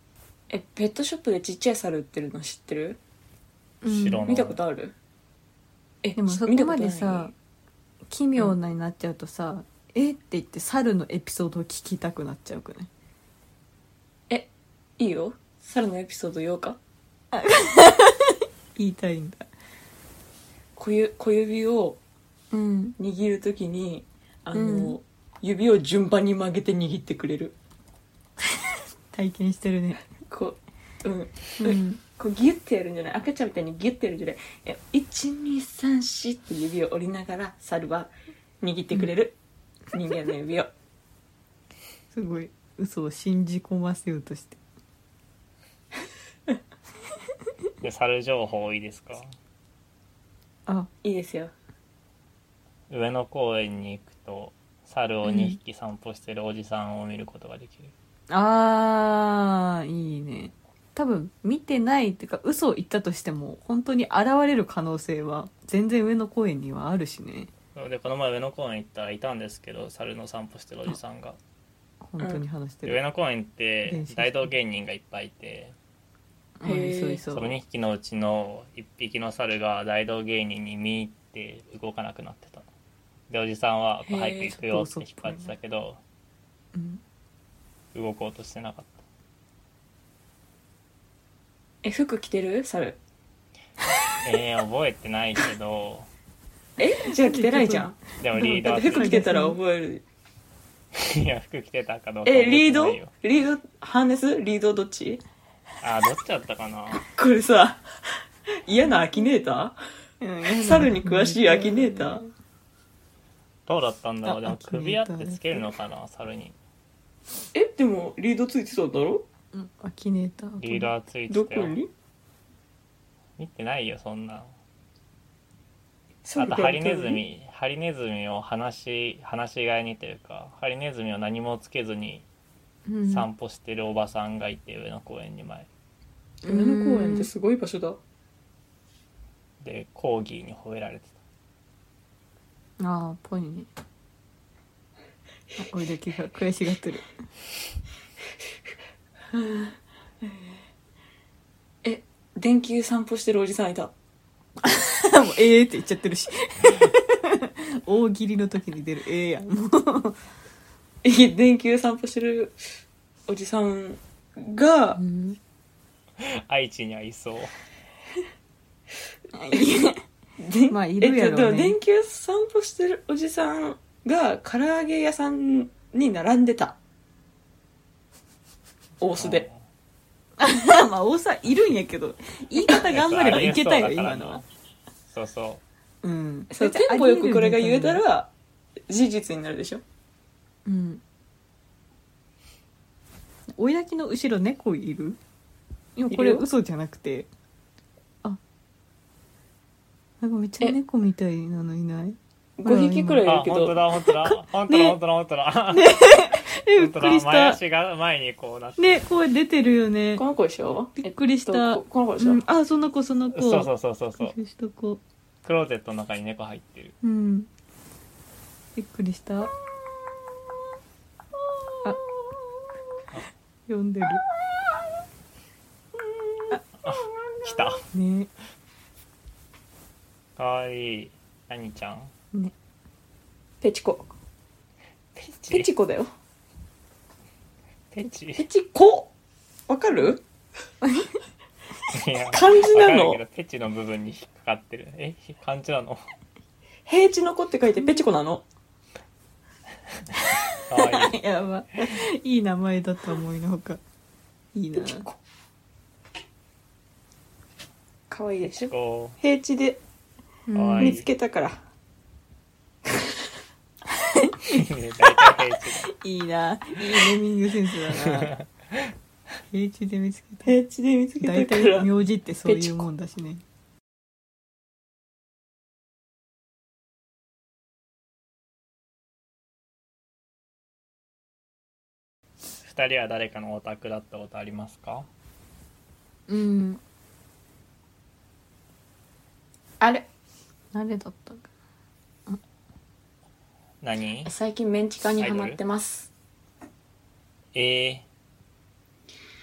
えペットショップでちっちゃい猿売ってるの知ってるうん知らん見たことあるえでもそこ見たまとなでいさ奇妙なになっちゃうとさ、えって言って猿のエピソードを聞きたくなっちゃうくないいいよ猿のエピソード言おうか言いたいんだ小ゆ小指をうん握るときにあの、う指を順番に曲げて握ってくれる体験してるねこううんうんこうギュッてやるんじゃない赤ちゃんみたいにギュッてやるんじゃないえ1234って指を折りながら猿は握ってくれる、人間の指をすごい嘘を信じ込ませようとしてーで猿情報いいですかあ いいですよ上野公園に行くと猿を2匹散歩してるおじさんを見ることができる、あーいいね多分見てないっていうか嘘を言ったとしても本当に現れる可能性は全然上野公園にはあるしねなのでこの前上野公園行ったらいたんですけど猿の散歩してるおじさんが本当に話してでる、上野公園って練習して大道芸人がいっぱいいてうんへーいそういそそうの2匹のうちの1匹の猿が大道芸人に見入って動かなくなってたでおじさんは「へー早く行くよ」って引っ張ってたけどうん動こうとしてなかっえ服着てる猿たえー、覚えてないけ どえじゃあ着てないじゃんでもリーだドっはつてい服着てたら覚えるいや服着てたかどうか覚ええてないよリードリードハーネスリードどっちあーどっちだったかなこれさ 嫌なアキネーター 猿に詳しいアキネーターどうだったんだろあうでも悪夢首輪ってつけるのかな猿にえでもリードついてたんだろうんアキネーターリードはついてどたこよに見てないよそんなあ猿がとハリネズミハリネズミを話し話し飼いにというかハリネズミを何もつけずにうん散歩してるおばさんがいて、上野公園に前上野公園ってすごい場所だでコーギーに吠えられてああぽいねあおいできが悔しがってるえ電球散歩してるおじさんいた もうええって言っちゃってるし 大喜利の時に出るええやんもう、え電球散歩してるおじさんがた愛知にはいそう電まあいるやろうねえでも電球散歩してるおじさんが唐揚げ屋さんに並んでた大須でまあ大さいるんやけど言い方頑張ればいけたよ 今のはそうそうんそうそれテンポよくこれが言えたら事実になるでしょうん追い焚きの後ろ猫いる今これいるよ嘘じゃなくてあなんかめっちゃ猫みたいなのいない5匹くらういいあるけ本当どだ本 当だ本当だ本当だ本当だえびっ本当くりだし前た足が前にこうなってね声出てるよねこの子でしょびっくりしたえっとここの子でしうょ、ん、あその子その子そうそうそうそうそびうっくりした子クローゼットの中に猫入ってるうんびっくりしたあ読んでる来たねかわいい何ちゃんね ペチコペチペチコだよペチペチコわかるいや漢字なのわかるけどペチの部分に引っかかってるえ漢字なの平地の子って書いてペチコなのかわ いいやばいい名前だと思いのほかいいなペチコかわいいでしょこう平地でうかわいんい見つけたから 大体平地だいいな。いいネーミングセンスだな。平地で見つけ平地で見つけた。大たか体ら名字ってそういうもんだしね。二人は誰かのオタクだったことありますかうん。あれ慣れだったか。何最近メンチカンにハマってますええ